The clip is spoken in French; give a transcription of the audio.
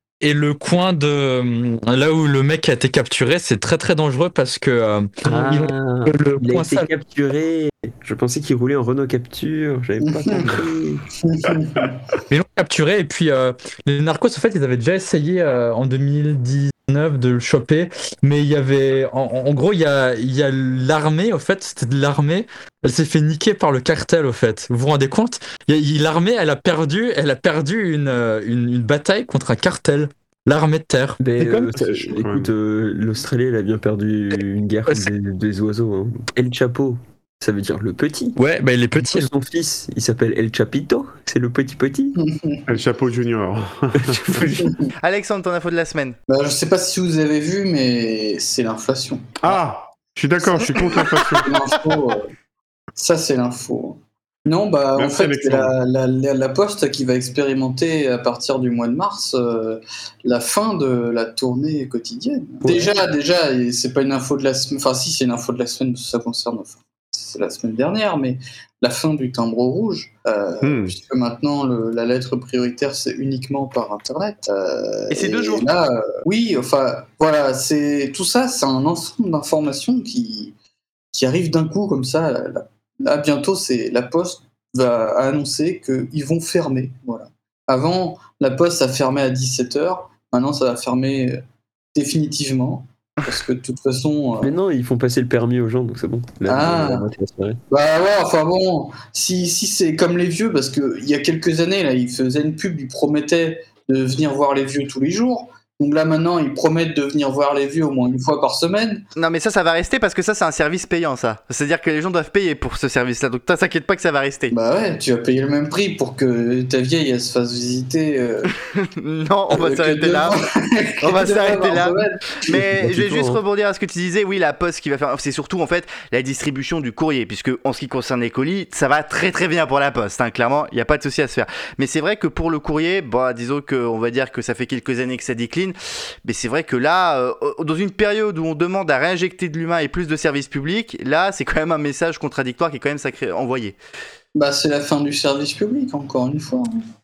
Et le coin de euh, là où le mec a été capturé, c'est très très dangereux parce que euh, Ah, il- le il a coin été sale. capturé. Je pensais qu'il roulait en Renault Capture. J'avais pas compris. Mais ils l'ont capturé et puis euh, les narcos en fait ils avaient déjà essayé euh, en 2019 neuf, de le choper. Mais il y avait, en, en gros, il y a, il y a l'armée, au fait, c'était de l'armée. Elle s'est fait niquer par le cartel, au fait. Vous vous rendez compte Il y a- L'armée, elle a perdu, elle a perdu une, euh, une, une bataille contre un cartel, l'armée de terre. Mais, C'est quand même euh, très chaud, quand écoute, euh, l'Australie, elle a bien perdu une guerre Ouais, c'est- des, des oiseaux. hein. El Chapo, ça veut dire le petit. Ouais, bah il est petit. Son fils, il s'appelle El Chapito, c'est le petit petit. El Chapeau Junior. Alexandre, ton info de la semaine. Bah, je sais pas si vous avez vu, mais c'est l'inflation. Ah Je suis d'accord, je suis contre l'inflation. L'info, euh, ça, c'est l'info. Non, bah, Merci, en fait, c'est la, la- la- la Poste qui va expérimenter à partir du mois de mars euh, la fin de la tournée quotidienne. Ouais. Déjà, déjà, et c'est pas une info de la semaine. Enfin, si, c'est une info de la semaine, ça concerne. enfin, c'est la semaine dernière, mais la fin du timbre rouge, euh, Hmm. puisque maintenant le- la lettre prioritaire c'est uniquement par internet. euh, Et c'est deux jours. là, euh, oui, enfin voilà, c'est tout ça, c'est un ensemble d'informations qui qui arrivent d'un coup comme ça. Là, là, bientôt, c'est la Poste va annoncer qu'ils vont fermer. Voilà. Avant, la Poste ça fermait à 17h. Maintenant, ça va fermer euh, définitivement parce que de toute façon. euh, Mais non, ils font passer le permis aux gens, donc c'est bon. Là, Ah. on a raté la soirée. Bah ouais, enfin bon, si, si c'est comme les vieux, parce que il y a quelques années, là, ils faisaient une pub, ils promettaient de venir voir les vieux tous les jours. Donc là, maintenant, ils promettent de venir voir les vieux au moins une fois par semaine. Non, mais ça, ça va rester parce que ça, c'est un service payant, ça. C'est-à-dire que les gens doivent payer pour ce service-là. Donc, toi, t'inquiète pas que ça va rester. Bah ouais, tu vas payer le même prix pour que ta vieille, elle se fasse visiter. euh, non, on va que s'arrêter deux là. fois- On va que deux fois s'arrêter par là. semaine. Bah, Mais je vais plutôt, juste hein. rebondir à ce que tu disais. Oui, la poste qui va faire, c'est surtout en fait la distribution du courrier, puisque en ce qui concerne les colis, ça va très très bien pour la poste. hein. Clairement, il n'y a pas de souci à se faire. Mais c'est vrai que pour le courrier, bah, disons que on va dire que ça fait quelques années que ça décline. Mais c'est vrai que là, euh, dans une période où on demande à réinjecter de l'humain et plus de services publics, là, c'est quand même un message contradictoire qui est quand même sacré envoyé. Bah c'est la fin du service public, encore une fois. hein.